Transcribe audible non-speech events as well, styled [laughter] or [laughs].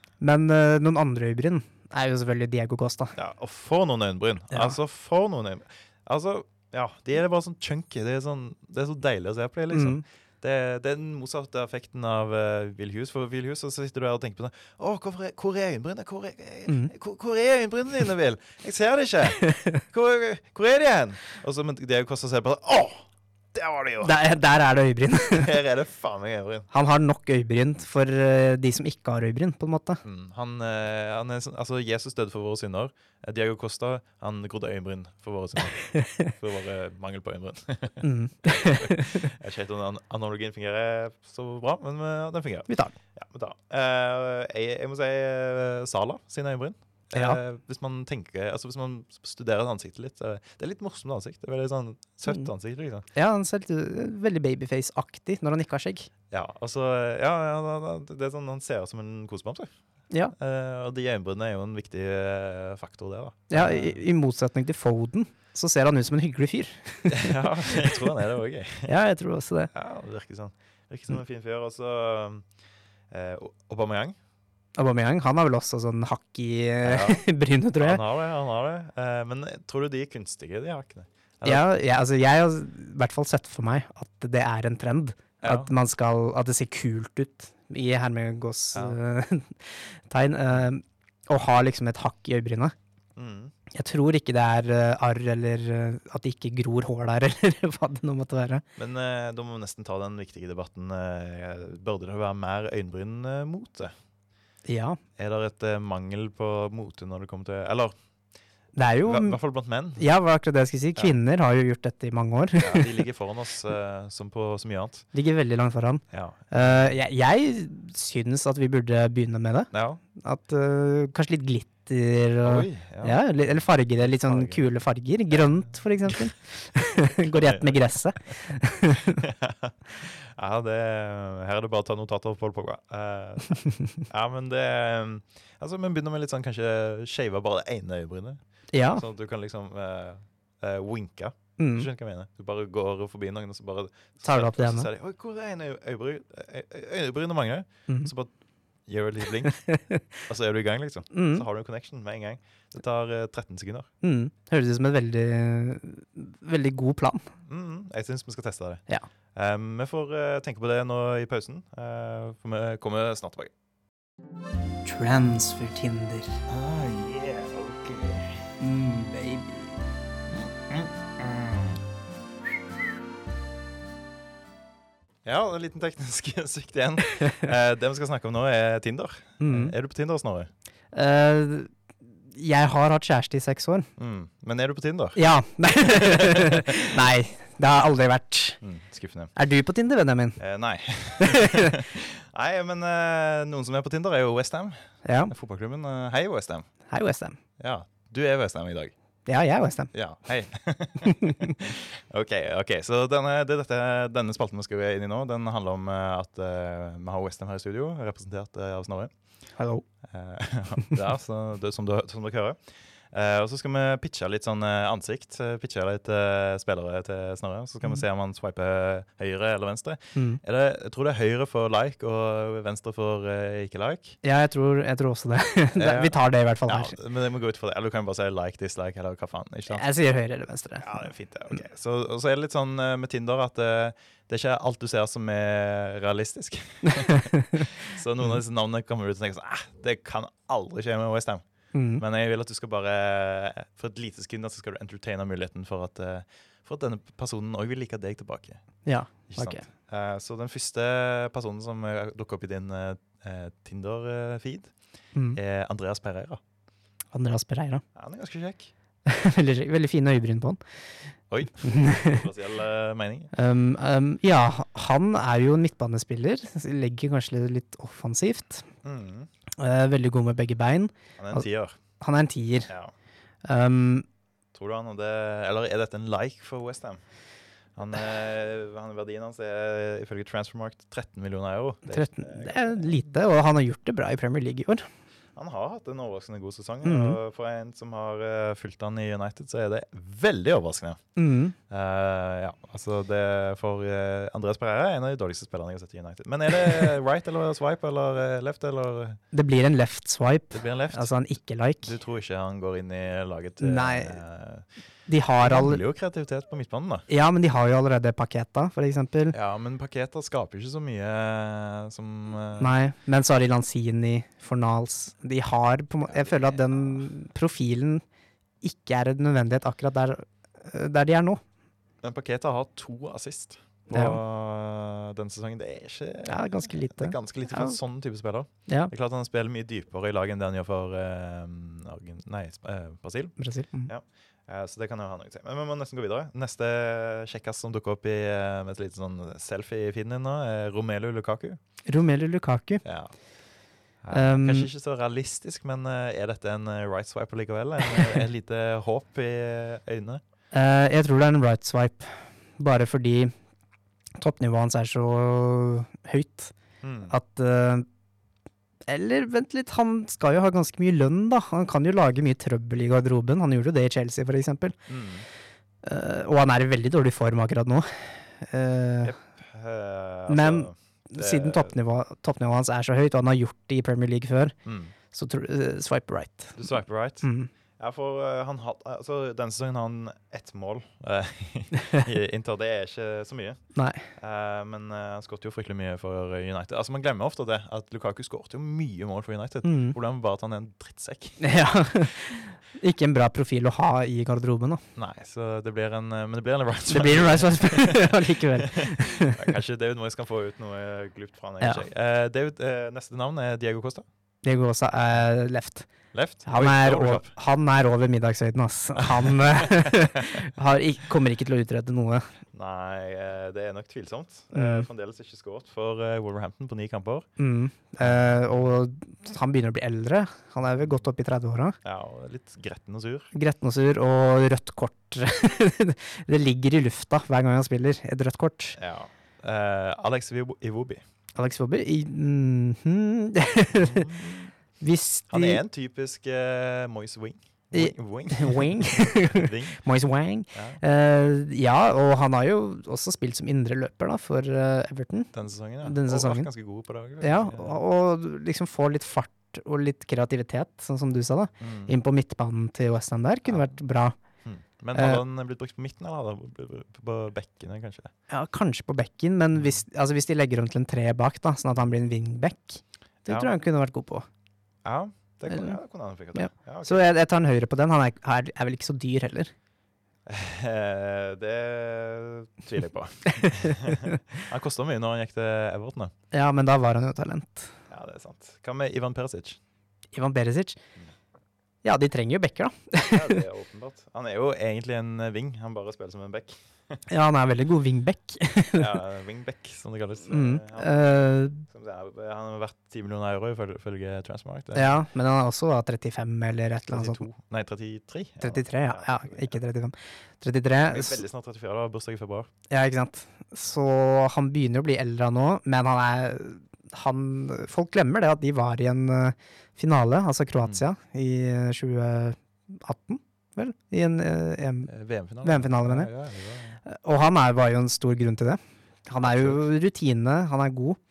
Men eh, noen andre øyebryn er jo selvfølgelig Diego Costa. Ja, og for noen øyenbryn! Ja. Altså, for noen øyenbryn. Altså, ja, de er bare sånn chunky. Det er, sånn, det er så deilig å se på dem, liksom. Mm. Det, det er den motsatte effekten av uh, Will Hughes. For Will Hughes så sitter du der og tenker på sånn Å, hvorfor er, hvor er øyenbrynene? Hvor er, eh, Mm. hvor, hvor er øyenbrynene dine, Will? Jeg ser det ikke! [laughs] Hvor, hvor er de hen? Og så, men det er jo hvordan å se på det. Å! Der var det jo! Der, der er det øyebryn. [laughs] Her er det faen meg øyenbryn. Han har nok øyebryn for eh, de som ikke har øyebryn, på en måte. Mm, Han, eh, han er, sånn- altså Jesus døde for våre synder. Eh, Diego Costa han grodde øyenbryn for våre synder. [laughs] For vår mangel på øyenbryn. Mm. [laughs] Jeg vet ikke helt om den analogien fungerer så bra, men eh, den fungerer. Vi tar den. Ja, men da. Eh, jeg, jeg må si eh, Sala sine øyenbryn. Eh, Ja. hvis, man tenker, altså hvis man studerer ansiktet litt eh, Det er litt morsomt ansikt. Det er veldig sånn Søtt Mm. ansikt. liksom Ja, han ser litt, eh, veldig babyface-aktig når han ikke har skjegg. Ja, altså, ja, ja da- da- det er sånn, Han ser ut som en kosebamse. Ja. Eh, og de øyenbrynene er jo en viktig eh, faktor, det. da Ja, i, I motsetning til Foden, så ser han ut som en hyggelig fyr. [laughs] Ja, jeg tror han er det òg, jeg. [laughs] Ja, jeg tror også det. Ja, det virker sånn. Virker som en fin fyr. Og så eh, Aubameyang. Aubameyang han har vel også sånn hakk [laughs] i Ja, eh, brynet, tror han jeg. har det. han har det. Eh, men tror du de er kunstige, de hakkene? han- Ja, jeg, altså, jeg har i hvert fall sett for meg at det er en trend. Ja. At, man skal, at det ser kult ut, i hermegås Ja. [laughs] eh, tegn, eh, å ha liksom et hakk i øyebrynet. Mm. Jeg tror ikke det er eh, arr, eller eh, at det ikke gror hår der, [laughs] eller hva det nå måtte være. Men eh, da må vi nesten ta den viktige debatten. Eh, burde det være mer øyenbrynmote? Ja, Er det et eh, mangel på mote når det kommer til Eller det i er jo hver- i hvert fall blant [laughs] menn. Ja, hva var akkurat det jeg skulle si. Ja. Kvinner har jo gjort dette i mange år. [laughs] Ja, de ligger foran oss eh, som på så mye annet. Ligger veldig langt foran. Ja. Eh, jeg, jeg syns at vi burde begynne med det. ja. At eh, kanskje litt glitter og Oi. Ja. ja, li- Eller farger. Litt sånn Farger. kule farger. Grønt, for [laughs] eksempel. Går i ett med gresset. ja, det, her er det bare å ta notater på Paul Pogba. Eh, ja, men det Altså, vi begynner med litt sånn kanskje shave bare det ene øyebrynet. Ja. Sånn at du kan liksom eh, eh, winke. Mm. Skjønner du hva jeg mener? Du bare går forbi noen, og så bare Tar du opp det ene? Så sier de 'Oi, hvor er ene øy- øyebry- øy- øy- øyebrynet mangler?' Mm. Så bare gjør du et lite blink, og så er du i gang, liksom. [laughs] Mm. Så har du en connection med en gang. Det tar eh, 13 sekunder. Mm. Høres ut som en veldig, veldig god plan. Mm, jeg syns vi skal teste det. Ja. Eh, vi får eh, tenke på det nå i pausen, eh, for vi kommer snart tilbake. Transfer Tinder. Mm, baby. Ja, en liten teknisk [laughs] svikt igjen. Eh, det vi skal snakke om nå, er Tinder. Mm. Er du på Tinder, Snorre? Eh, jeg har hatt kjæreste i seks år. Mm. Men er du på Tinder? Ja. [laughs] Nei, det har jeg aldri vært. Mm, skuffende. Er du på Tinder, Benjamin? Eh, nei. [laughs] nei, men eh, noen som er på Tinder, er jo Westham. [laughs] Ja. Fotballklubben. Eh, hei, Westham. Hei, Westham. Ja, du er Westham i dag. Ja, jeg er Westham. Ja, hei. [laughs] ok, ok, så denne, det er dette, denne spalten vi skal inn i nå, den handler om eh, at eh, vi har Westham her i studio, representert eh, av Snorre. Hallo. Eh, [laughs] ja, så det, som, du, som dere hører. Eh, og så skal vi pitche litt sånn eh, ansikt, eh, pitche litt eh, spillere til Snorre. Så skal vi se om han swiper høyre eller venstre. Mm. Er det, jeg tror det er høyre for like og venstre for eh, ikke like. Ja, jeg tror, jeg tror også det. [laughs] det. Ja. Vi tar det i hvert fall Ja, her. men jeg må gå ut for det. Eller du kan bare si like, dislike, eller hva faen. ikke sant? Jeg sier høyre eller venstre. Ja, det er fint det. ok. Så, og så er det litt sånn eh, med Tinder at eh, det er ikke alt du ser som er realistisk. [laughs] så noen av disse navnene kommer ut og tenker sånn, eh, det kan aldri skje med Westham. Mm. Men jeg vil at du skal bare For et lite sekund da, så skal du entertaine muligheten for at, eh, for at denne personen òg vil like deg tilbake. Ja, Ikke Ok. sant? Eh, så den første personen som eh, dukker opp i din eh, eh, Tinder-feed, mm. er Andreas Pereira. Andreas Pereira. [laughs] Han er ganske kjekk. veldig, kjekk. veldig fine øyebryn på han. Oi. Spesiell eh, mening. [laughs] Um, um, ja, han er jo en midtbanespiller. Legger kanskje litt- litt offensivt. Mm. Eh, veldig god med begge bein. Han er en tier. Han er en tier. Ja. Um, Tror du han hadde Eller er dette en like for Westham? Han, eh, han, verdien hans er ifølge Transfermarkt 13 millioner euro. Det er 13, det er lite, og han har gjort det bra i Premier League i år. Han har hatt en overraskende god sesong. Mhm. Og for en som har eh, fulgt han i United, så er det veldig overraskende. Mm. Eh, ja, altså det For eh, Andreas Pereira er en av de dårligste spillerne jeg har sett i United. Men er det right eller swipe eller eh, left eller Det blir en left swipe, Det blir en left. altså en du ikke-like. tror ikke han går inn i laget til Nei. eh, De har Det all, mangler jo kreativitet på midtbanen, da. ja, men de har jo allerede Paketa, for eksempel. Ja, men paketer skaper ikke så mye eh, som eh, Nei, men så har de Lanzini, Fornals De har på en måte Jeg føler at den profilen ikke er en nødvendighet akkurat der, eh, der de er nå. Men Paketa har to assist på eh, denne sesongen. Det er ikke Ja, ganske Det lite. er ganske lite Ja. for en sånn type spiller. Ja, Det er klart Han spiller mye dypere i lag enn det han gjør for eh, Argen- nei, Sp- eh, Brasil. Brasil. Mm. Ja. Eh, så det kan jo ha noe å si. Men vi må nesten gå videre. Neste kjekkas som dukker opp i, eh, med et lite sånn selfie-feeden din nå, er Romelu Lukaku. Romelu Lukaku. Ja. Eh, Um, Kanskje ikke så realistisk, men eh, er dette en eh, right swipe likevel? En- eh, Et lite håp i øynene? Eh, jeg tror det er en right swipe, bare fordi toppnivået hans er så høyt Mm. at eh, Eller vent litt, han skal jo ha ganske mye lønn, da. Han kan jo lage mye trøbbel i garderoben. Han gjorde jo det i Chelsea, for eksempel. Mm. Eh, og han er i veldig dårlig form akkurat nå. Eh, Yep. Eh, altså, Men- det- Siden toppnivå, toppnivået hans er så høyt, og han har gjort det i Premier League før, mm. så tror, eh, swipe right. Du swiper right. Mm. Ja, for eh, han had, altså, denne sesongen har han ett mål eh, [laughs] i Inter. Det er ikke så mye. Nei. Eh, men eh, han skåret jo fryktelig mye for United. Altså, Man glemmer ofte det, at Lukaku skåret jo mye mål for United. [laughs] Mm. Problemet er bare at han er en drittsekk. Ja. [laughs] Ikke en bra profil å ha i garderoben, da. Nei, så det blir en eh, Men det blir en right Det blir en [laughs] right swipe allikevel. Ja, Kanskje David Moyes kan få ut noe glupt fra han. jeg vet ikke. Eh, David, eh, neste navn er Diego Costa. Diego Rosa er left. Left. Han Oi, da var er, du over, kjapp. han er over middagshøyden, ass. [laughs] Han eh, har, ikk- kommer ikke til å utrette noe. Nei, eh, det er nok tvilsomt. Mm. Eh, Fremdeles ikke skåret for eh, Wolverhampton på ni kamper. Mm. Eh, og han begynner å bli eldre. Han er vel godt opp i 30-åra. Ja, og Litt gretten og sur. Gretten og sur og rødt kort. [laughs] det ligger i lufta hver gang han spiller. Et rødt kort. Ja. Eh, Alex Iwob- Iwobi. Alex Bobby i, mhm. [laughs] Hvis de Han er en typisk eh, Moyes wing. I- Wing. wing. [laughs] [laughs] Wing. Wing. Moise Wang. Ja, Eh, ja, og han har jo også spilt som indre løper da, for eh, Everton. denne sesongen. Ja. Denne Og vært sesongen. ganske god på Eh, det. også, Ja, faktisk. og, og liksom få litt fart og litt kreativitet, sånn som du sa, da. Mm. Inn på midtbanen til Westham der kunne Ja. vært bra. Mm. Men hadde Eh, han blitt brukt på midten, eller hadde han blitt brukt på bekkene, kanskje? Ja, kanskje på bekken, Mm. men hvis, altså, hvis de legger om til en treer bak, da, sånn at han blir en wingback, Ja. det tror jeg han kunne vært god på. Ja, det kunne, Eller- ja, det kunne han fikk til. Ja. Ja, ok. Så jeg, jeg tar en høyre på den. Han er, er, er vel ikke så dyr heller. Eh, det tviler [laughs] jeg på. han kosta mye når han gikk til Everton. da. Ja, men da var han jo talent. Ja, det er sant. Hva med Ivan Perisic? Ivan Beresic. Ja, de trenger jo backer, da. Ja, det er åpenbart. Han er jo egentlig en eh, wing, han bare spiller som en back. Ja, han er en veldig god wingback. [laughs] Ja, wingback, som det kalles. Eh, Mm. Han, Eh, som det er, han har vært 10 millioner euro ifølge- ifølge Transmark. Det er ja, men han er også da, 35 eller et eller annet sånt. 32, nei, 33. ja. 33, ja. ja. Ikke 35. Han er 33. Veldig snart 34, da. Bursdag i februar. Ja, ikke sant. Så han begynner å bli eldre nå, men han er han, Folk glemmer det at de var i en eh, finale, altså Kroatia, i eh, 2018, vel? I en eh, EM. Eh, VM-finale. VM-finale, mener jeg. jeg. Ja, ja, det var- Og han er, var jo en stor grunn til det. Han er jo rutine, han er god.